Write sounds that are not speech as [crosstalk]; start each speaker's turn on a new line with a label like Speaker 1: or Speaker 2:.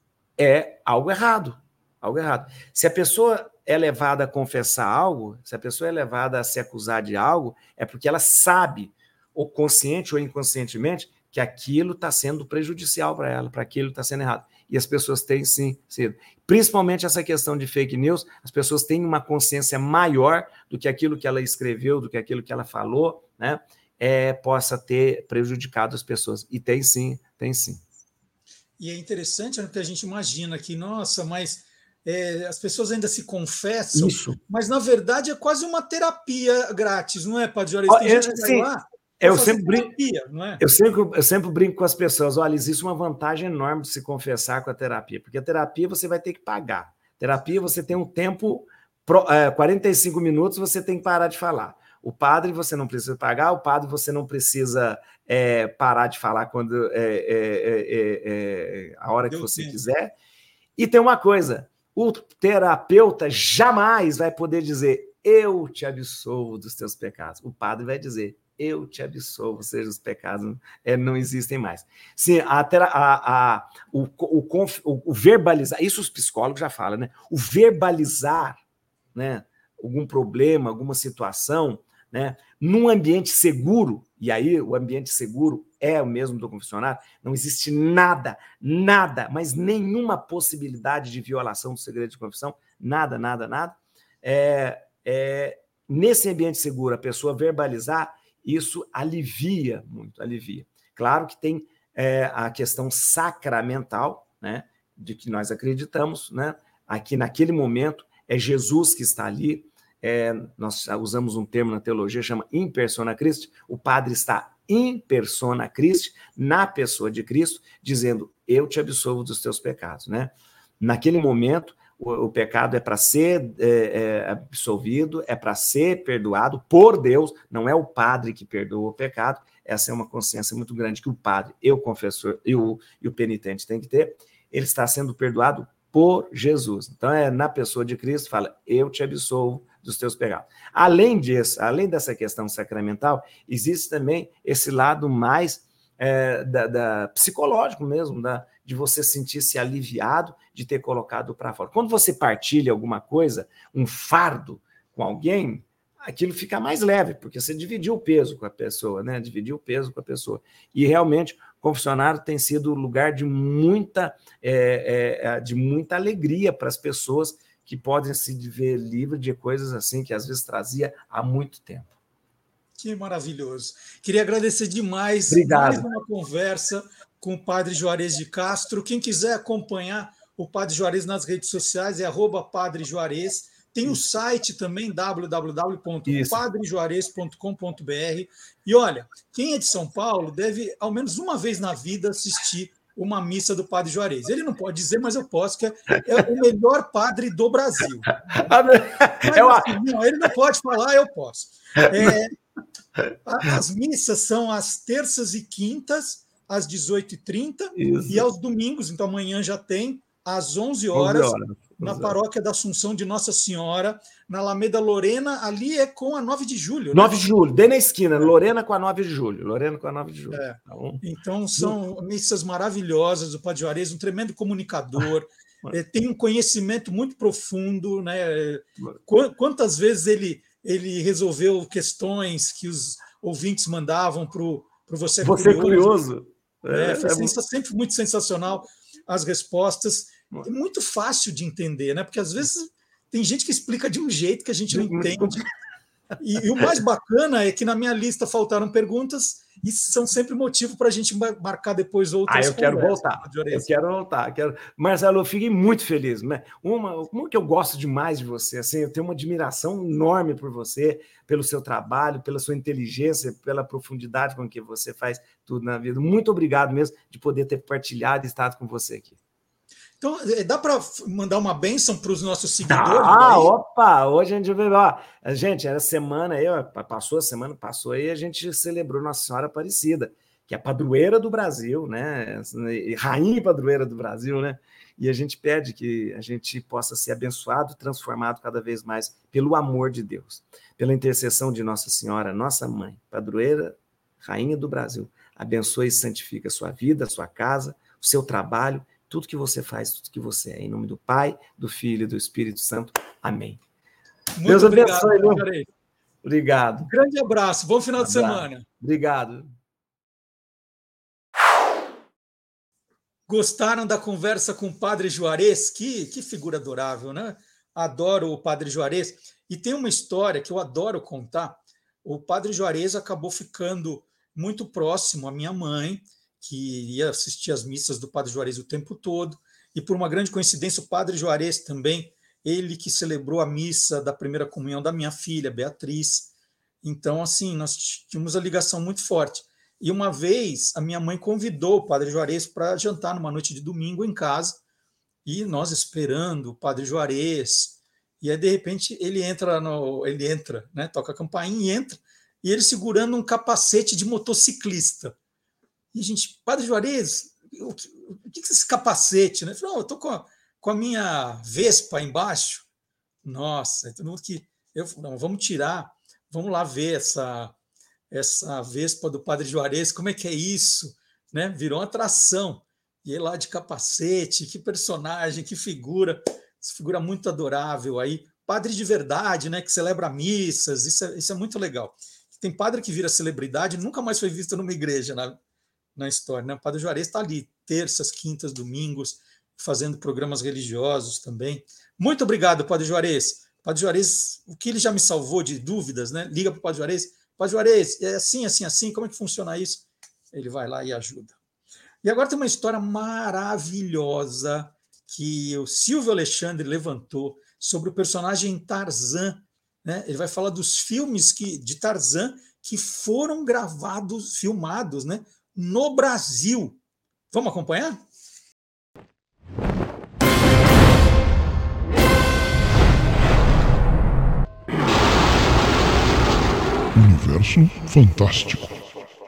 Speaker 1: é algo errado, algo errado. Se a pessoa é levada a confessar algo, se a pessoa é levada a se acusar de algo, é porque ela sabe, ou consciente ou inconscientemente, que aquilo está sendo prejudicial para ela, para aquilo está sendo errado. E as pessoas têm sim sido. Principalmente essa questão de fake news, as pessoas têm uma consciência maior do que aquilo que ela escreveu, do que aquilo que ela falou, né? É, possa ter prejudicado as pessoas. E tem sim, tem sim.
Speaker 2: E é interessante né, que a gente imagina que, nossa, mas é, as pessoas ainda se confessam, Isso. mas na verdade é quase uma terapia grátis, não é, Padre Juarez? Tem
Speaker 1: gente que vai lá eu sempre, brinco, é? eu, sempre, eu sempre brinco com as pessoas: olha, existe uma vantagem enorme de se confessar com a terapia, porque a terapia você vai ter que pagar. Terapia você tem um tempo, é, 45 minutos, você tem que parar de falar. O padre você não precisa pagar, o padre você não precisa é, parar de falar quando é, é, é, é a hora que você quiser. E tem uma coisa: o terapeuta jamais vai poder dizer eu te absolvo dos teus pecados. O padre vai dizer eu te absolvo, seja os pecados é, não existem mais. Sim, a, a, a o, o, o, o, verbalizar, isso os psicólogos já falam, né? O verbalizar, né? Algum problema, alguma situação, né? Num ambiente seguro, e aí o ambiente seguro é o mesmo do confessionário, não existe nada, nada, mas nenhuma possibilidade de violação do segredo de confissão, nada, nada, nada. É, é, nesse ambiente seguro, a pessoa verbalizar, isso alivia muito, alivia. Claro que tem é, a questão sacramental, né, de que nós acreditamos, né, aqui naquele momento é Jesus que está ali, é, nós usamos um termo na teologia, chama in persona Christi, o padre está in persona Christi, na pessoa de Cristo, dizendo, eu te absolvo dos teus pecados, né? Naquele momento, o, o pecado é para ser é, é, absolvido, é para ser perdoado por Deus, não é o padre que perdoa o pecado, essa é uma consciência muito grande que o padre e o confessor e o, e o penitente têm que ter, ele está sendo perdoado por Jesus. Então, é na pessoa de Cristo, fala, eu te absolvo dos teus pecados. Além disso, além dessa questão sacramental, existe também esse lado mais é, da, da, psicológico mesmo, da, de você sentir-se aliviado de ter colocado para fora. Quando você partilha alguma coisa, um fardo com alguém, aquilo fica mais leve, porque você dividiu o peso com a pessoa, né? Dividiu o peso com a pessoa. E realmente, o confessionário tem sido lugar de muita, é, é, de muita alegria para as pessoas que podem se ver livre de coisas assim que às vezes trazia há muito tempo.
Speaker 2: Que maravilhoso. Queria agradecer demais
Speaker 1: Obrigado.
Speaker 2: mais uma conversa com o Padre Juarez de Castro. Quem quiser acompanhar o Padre Juarez nas redes sociais é arroba Padre Juarez. Tem o site também, www.padrejuarez.com.br. E olha, quem é de São Paulo deve, ao menos uma vez na vida, assistir uma missa do Padre Juarez. Ele não pode dizer, mas eu posso, que é, é o melhor padre do Brasil. [laughs] Mas, assim, não, ele não pode falar, eu posso. É, as missas são às terças e quintas, às 18h30, e aos domingos, então amanhã já tem, às 11 horas, 11 horas. na paróquia da Assunção de Nossa Senhora, na Alameda Lorena, ali é com a 9 de julho.
Speaker 1: 9 né? de julho, bem na esquina, Lorena com a 9 de julho. Lorena com a 9 de julho. É.
Speaker 2: Então, então são missas maravilhosas, o Padre Juarez, um tremendo comunicador. [laughs] É, tem um conhecimento muito profundo, né? Quantas vezes ele, ele resolveu questões que os ouvintes mandavam para o Você,
Speaker 1: Você Curioso.
Speaker 2: É, é, foi é sempre muito sensacional as respostas. É muito fácil de entender, né? Porque às vezes tem gente que explica de um jeito que a gente não entende. E, e, o mais bacana é que na minha lista faltaram perguntas e são sempre motivo para a gente marcar depois outras.
Speaker 1: Ah, eu quero voltar. Eu quero voltar. Quero... Marcelo, eu fiquei muito feliz. Né? Uma, uma que eu gosto demais de você, assim, eu tenho uma admiração enorme por você, pelo seu trabalho, pela sua inteligência, pela profundidade com que você faz tudo na vida. Muito obrigado mesmo de poder ter partilhado e estado com você aqui.
Speaker 2: Então, é, dá para mandar uma benção para os nossos seguidores?
Speaker 1: Ah, opa! Hoje a gente vai ó, Gente, era semana aí, ó, passou a semana, passou aí, a gente celebrou Nossa Senhora Aparecida, que é a padroeira do Brasil, né? Rainha e padroeira do Brasil, né? E a gente pede que a gente possa ser abençoado, transformado cada vez mais pelo amor de Deus, pela intercessão de Nossa Senhora, nossa mãe, padroeira, rainha do Brasil. Abençoe e santifica a sua vida, a sua casa, o seu trabalho tudo que você faz, tudo que você é. Em nome do Pai, do Filho e do Espírito Santo. Amém.
Speaker 2: Muito Deus abençoe, obrigado,
Speaker 1: Obrigado.
Speaker 2: Um grande abraço. Bom final abraço. de semana.
Speaker 1: Obrigado.
Speaker 2: Gostaram da conversa com o Padre Juarez? Que, que figura adorável, né? Adoro o Padre Juarez. E tem uma história que eu adoro contar. O Padre Juarez acabou ficando muito próximo à minha mãe que ia assistir às missas do Padre Juarez o tempo todo, e por uma grande coincidência, o Padre Juarez também, ele que celebrou a missa da primeira comunhão da minha filha, Beatriz. Então, assim, nós tínhamos a ligação muito forte. E uma vez a minha mãe convidou o Padre Juarez para jantar numa noite de domingo em casa, e nós esperando o Padre Juarez. E aí, de repente, ele entra, no, ele entra, né? Toca a campainha e entra, e ele segurando um capacete de motociclista. E a gente, Padre Juarez, o que, o que é esse capacete? Né? Falou, oh, eu estou com, a, com a minha Vespa embaixo. Nossa, todo mundo que. Eu, não, vamos tirar, vamos lá ver essa, essa Vespa do Padre Juarez, como é que é isso? Né? Virou uma atração. E ele lá de capacete, que personagem, que figura, essa figura muito adorável aí. Padre de verdade, né? Que celebra missas, isso é, isso é muito legal. Tem padre que vira celebridade nunca mais foi visto numa igreja, né? Na história. Né? O Padre Juarez está ali, terças, quintas, domingos, fazendo programas religiosos também. Muito obrigado, Padre Juarez. Padre Juarez, o que ele já me salvou de dúvidas, né? Liga para o Padre Juarez. Padre Juarez, é assim, assim, assim, como é que funciona isso? Ele vai lá e ajuda. E agora tem uma história maravilhosa que o Silvio Alexandre levantou sobre o personagem Tarzan. Né? Ele vai falar dos filmes que, de Tarzan que foram gravados, filmados, né? No Brasil. Vamos acompanhar?
Speaker 3: Universo Fantástico.